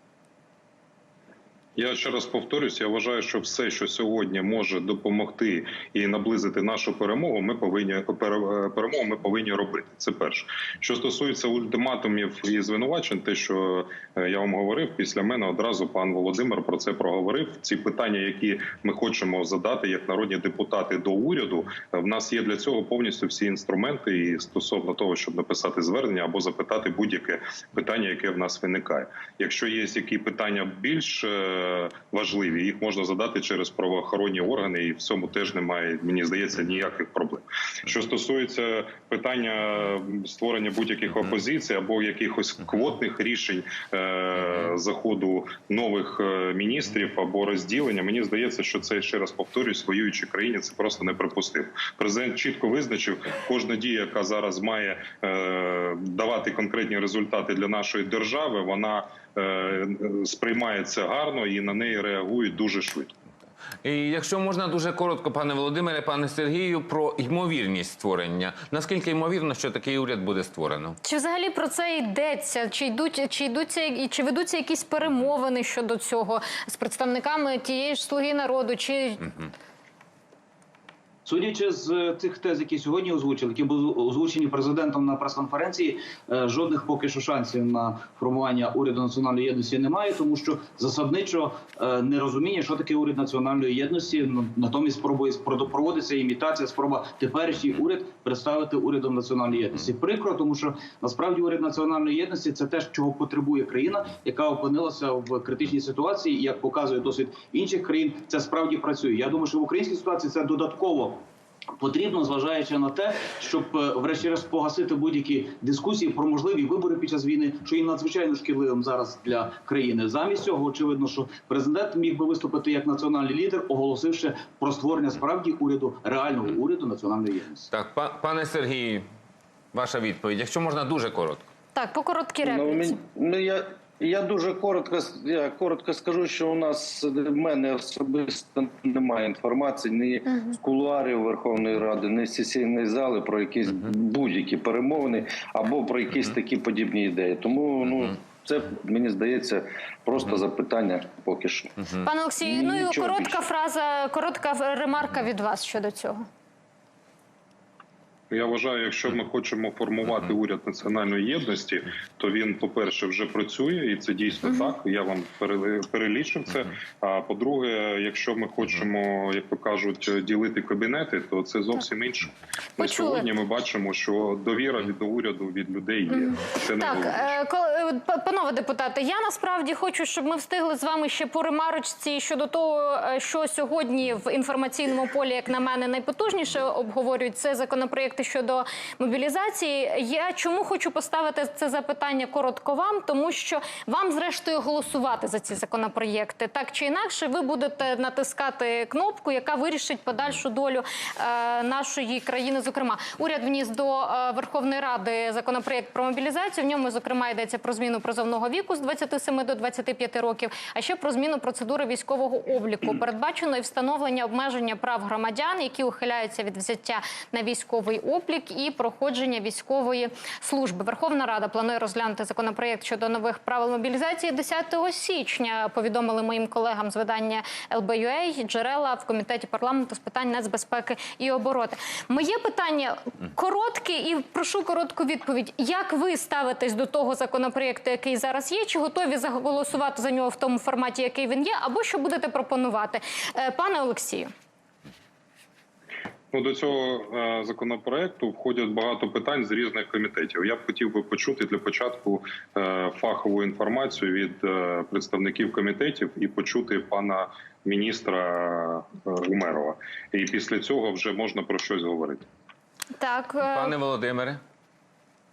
Я ще раз повторюсь, я вважаю, що все, що сьогодні може допомогти і наблизити нашу перемогу, ми повинні пере- перемогу. Ми повинні робити. Це перше. Що стосується ультиматумів і звинувачень, те, що е, я вам говорив, після мене одразу пан Володимир про це проговорив. Ці питання, які ми хочемо задати як народні депутати до уряду, е, в нас є для цього повністю всі інструменти, і стосовно того, щоб написати звернення або запитати будь-яке питання, яке в нас виникає. Якщо є які питання більш е, важливі, їх можна задати через правоохоронні органи, і в цьому теж немає, мені здається, ніяких проблем. Що стосується питання створення будь-яких опозицій або якихось квотних рішень е, заходу нових е, міністрів або розділення, мені здається, що це ще раз повторюсь, воюючій країні це просто неприпустимо. Президент чітко визначив, кожна дія, яка зараз має е, давати конкретні результати для нашої держави, вона сприймається гарно і на неї реагують дуже швидко. І якщо можна дуже коротко, пане Володимире, пане Сергію, про ймовірність створення. Наскільки ймовірно, що такий уряд буде створено? Чи взагалі про це йдеться? Чи йдуть чи йдуться і чи ведуться якісь перемовини щодо цього з представниками тієї ж слуги народу? Чи Судячи з е, цих тез, які сьогодні озвучили, які були озвучені президентом на прес-конференції, е, жодних поки що шансів на формування уряду національної єдності немає, тому що засадничо е, не розуміння, що таке уряд національної єдності. Ну, Натомість спробує спро- проводиться імітація, спроба теперішній уряд представити урядом національної єдності. Прикро, тому що насправді уряд національної єдності це те, чого потребує країна, яка опинилася в критичній ситуації. Як показує досвід інших країн, це справді працює. Я думаю, що в українській ситуації це додатково. Потрібно, зважаючи на те, щоб е, врешті-решт погасити будь-які дискусії про можливі вибори під час війни, що є надзвичайно шкідливим зараз для країни. Замість цього очевидно, що президент міг би виступити як національний лідер, оголосивши про створення справді уряду реального уряду національної єдності. Так, па- пане Сергію, ваша відповідь, якщо можна дуже коротко. Так, по короткій Ну, репліці. ну, я, я дуже коротко, я коротко скажу, що у нас в мене особисто немає інформації ні з кулуарів Верховної Ради, ні з сесійної зали про якісь будь-які перемовини або про якісь такі подібні ідеї. Тому ну це мені здається просто запитання поки що. Пане Олексію, ну і коротка більше. фраза, коротка ремарка від вас щодо цього. Я вважаю, якщо ми хочемо формувати уряд національної єдності, то він, по-перше, вже працює, і це дійсно так. Я вам перелічив це. А по-друге, якщо ми хочемо, як то кажуть, ділити кабінети, то це зовсім інше. На сьогодні ми бачимо, що довіра від уряду від людей є. Це не Так, панове депутати, я насправді хочу, щоб ми встигли з вами ще по ремарочці щодо того, е, що сьогодні в інформаційному полі, як на мене, найпотужніше обговорюють це законопроєкти щодо мобілізації. Я чому хочу поставити це запитання коротко вам, тому що вам, зрештою, голосувати за ці законопроєкти. Так чи інакше, ви будете натискати кнопку, яка вирішить подальшу долю е, нашої країни. Зокрема, уряд вніс до е, Верховної Ради законопроєкт про мобілізацію. В ньому зокрема йдеться про зміну призовного віку з 27 до 25 років, а ще про зміну процедури військового обліку. Передбачено і встановлення обмеження прав громадян, які ухиляються від взяття на військовий облік і проходження військової служби. Верховна Рада планує розглянути законопроєкт щодо нових правил мобілізації 10 січня. Повідомили моїм колегам з видання ЛБЮА джерела в комітеті парламенту з питань нацбезпеки і оборони. Моє питання коротке і прошу коротку відповідь. Як ви ставитесь до того законопроєкту, який зараз є? Чи готові заголосувати за нього в тому форматі, який він є, або що будете пропонувати, Е, пане Олексію? Ну, до цього е, законопроекту входять багато питань з різних комітетів. Я б хотів би почути для початку е, фахову інформацію від представників комітетів і почути пана міністра е, Умерова. І після цього вже можна про щось говорити. Так, Пане Володимире.